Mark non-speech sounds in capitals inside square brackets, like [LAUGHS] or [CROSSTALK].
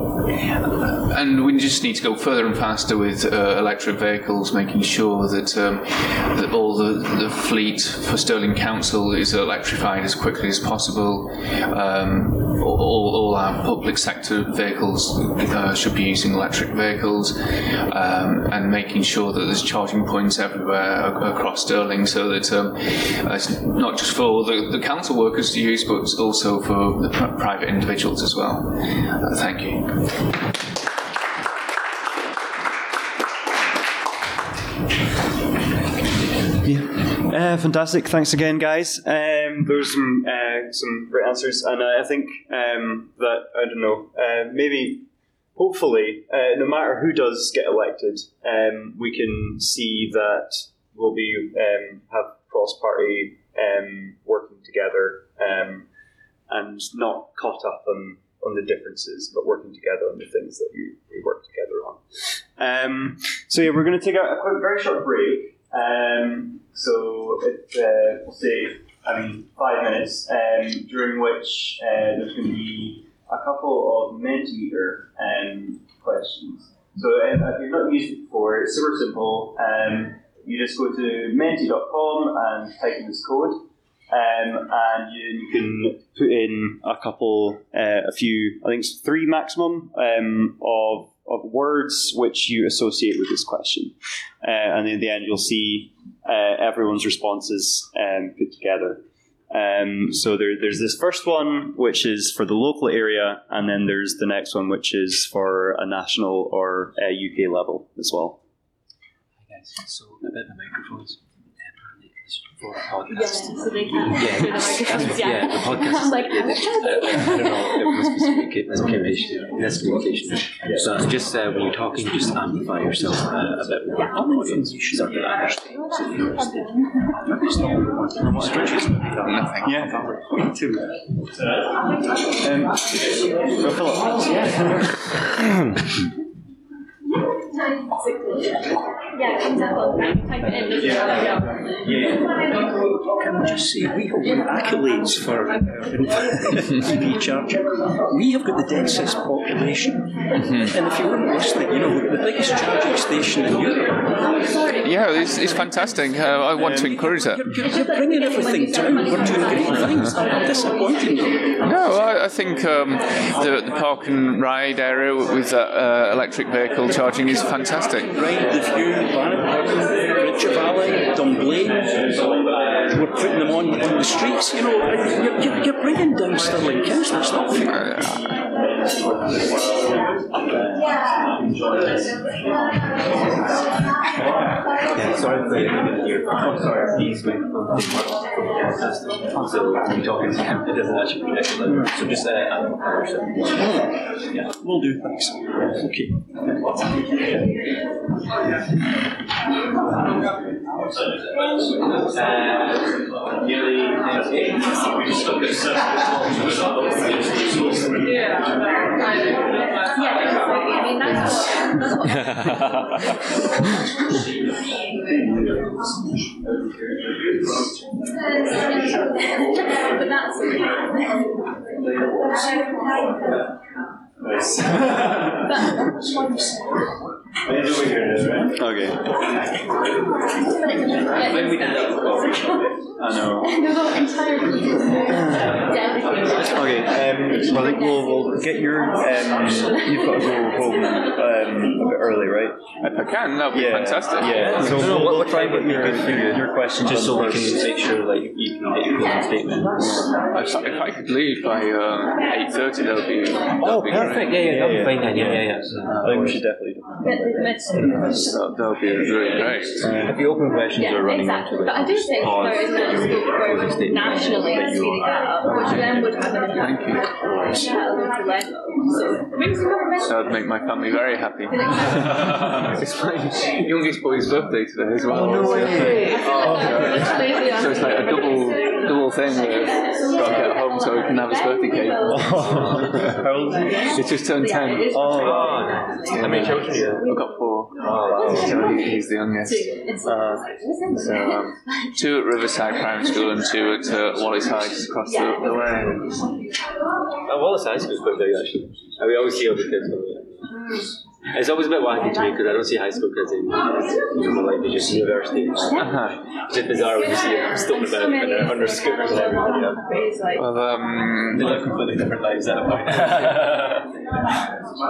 And we just need to go further and faster with uh, electric vehicles, making sure that, um, that all the, the fleet for Stirling Council is electrified as quickly as possible. Um, all, all our public sector vehicles uh, should be using electric vehicles, um, and making sure that there's charging points everywhere across Stirling, so that um, it's not just for the, the council workers to use, but also for the pri- private individuals as well. Uh, thank you. Uh, fantastic. Thanks again, guys. Um, there's some uh, some great answers, and I think um, that I don't know. Uh, maybe, hopefully, uh, no matter who does get elected, um, we can see that we'll be um, have cross party um, working together um, and not caught up on on the differences, but working together on the things that we, we work together on. So yeah, we're going to take a, a quick, very short break. Um, so it, uh, we'll say, I mean, five minutes, um, during which uh, there's going to be a couple of Mentimeter um, questions. So uh, if you've not used it before, it's super simple. Um, you just go to menti.com and type in this code. Um, and you, you can put in a couple, uh, a few, I think it's three maximum um, of, of words which you associate with this question. Uh, and in the end, you'll see uh, everyone's responses um, put together. Um, so there, there's this first one, which is for the local area, and then there's the next one, which is for a national or a UK level as well. Guys, so about the microphones. For a [LAUGHS] [LAUGHS] Yeah, podcast. so they can Yeah, through the that's- that's microphones. what- Yeah, yeah, the podcast I'm like, is- how much I, I don't know, it must [LAUGHS] be communica- miscommunication. Miscommunication. So just uh, when you're talking, just amplify yourself uh, a bit more. The audience sort of understands. So you understand. Nothing. Yeah. Um, so Philip. Yeah, exactly. Type it in. Yeah. Can I just say, we have won accolades for uh, EV charging. We have got the densest population. And if you weren't listening, you know, the biggest charging station in Europe. Yeah, it's, it's fantastic. Uh, I want to encourage that. You're, you're, you're bringing everything down. We're doing great things. I'm disappointing you. No, I, I think um, the, the park and ride area with that uh, electric vehicle charging is fantastic. Right, the view, Bannockburn, Valley, Dunblane. We're putting them on, on the streets, you know. You're, you're, you're bringing down Stirling Council. It's not fair. Yeah, sorry for your oh, sorry, these microphones didn't work for the podcast. So when you're talking to him, it doesn't actually project the level. So just uh, amplify yourself. Yeah. Will do, thanks. Okay. Uh, nearly next day. We just look I mean, that's, that's what but that's Okay. [LAUGHS] When we did that before. I know. the whole entire dedicated. Okay, um, well, I think we'll, we'll get your. Um, you've got to go home um, a bit early, right? If I can, that would be Yeah. fantastic. Yeah. So No, no, we'll, we'll try and time get your, would your, your questions Just so we can make sure like you can get your closing statement. If, if I could leave by um, 8.30, that would be, that Oh, would be perfect. great. Yeah, yeah, that'll be fine then. Yeah, yeah, yeah. So, I think we should definitely do That, that would be really great. If the open questions Yeah, are running exactly. into But I do think pause. there is no scope for nationally speeding that up, which then would have an impact Thank you. at a local level. So maybe some government. That would make my family very happy. [LAUGHS] [LAUGHS] it's my youngest boy's birthday today as well. Oh, no way. Oh, so, [LAUGHS] so it's like a double double thing where I've got to get home so we can have his birthday cake. How old is he? It's just turned 10. Oh, How many children do you have? I've got four. Oh, So he, he's the youngest. Uh, So um, two at Riverside Primary School and two at uh, Wallace High just across the, the way. Oh, Wallace High School's quite big actually. And we always see all the kids over there. It's always a bit wacky to me because I don't see high school kids anymore. You know, like they just university. Uh-huh. It's just bizarre when you see them stomping about and they're under scooters and everybody else. Well, um, They live completely different lives at a point.